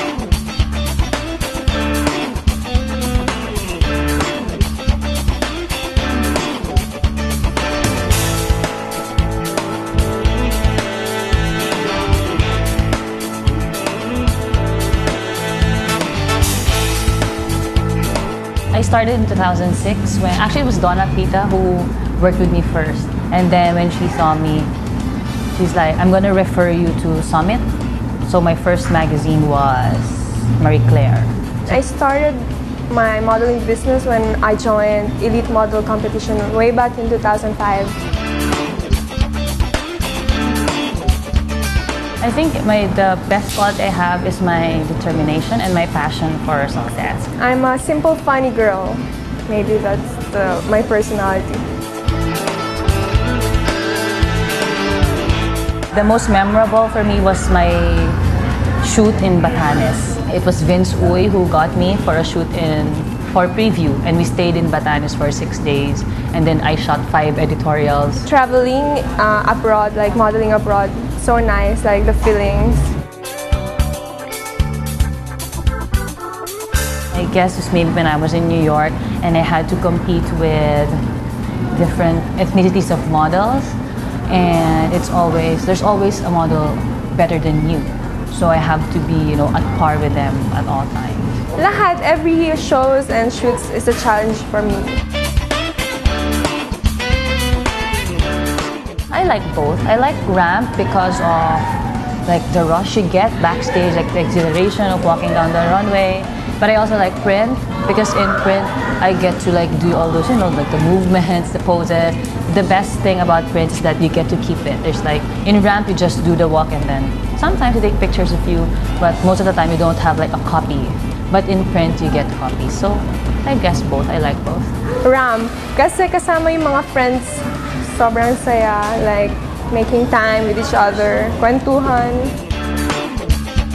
Started in 2006 when actually it was Donna Pita who worked with me first. And then when she saw me, she's like, I'm gonna refer you to Summit. So my first magazine was Marie Claire. I started my modeling business when I joined Elite Model Competition way back in 2005. I think my the best quality I have is my determination and my passion for success. I'm a simple, funny girl. Maybe that's the, my personality. The most memorable for me was my shoot in Batanes. It was Vince Uy who got me for a shoot in for preview and we stayed in Batanes for six days and then I shot five editorials. Traveling uh, abroad, like modeling abroad, so nice, like the feelings. I guess it's maybe when I was in New York and I had to compete with different ethnicities of models and it's always there's always a model better than you. So I have to be, you know, at par with them at all times. Lahat, every shows and shoots is a challenge for me. Like both. I like ramp because of like the rush you get backstage, like the exhilaration of walking down the runway. But I also like print because in print I get to like do all those, you know, like the movements, the poses. The best thing about print is that you get to keep it. There's like in ramp you just do the walk and then sometimes you take pictures of you, but most of the time you don't have like a copy. But in print you get copies. So I guess both. I like both. Ram, kasi kasama yung mga friends, sobrang saya, like making time with each other, kwentuhan.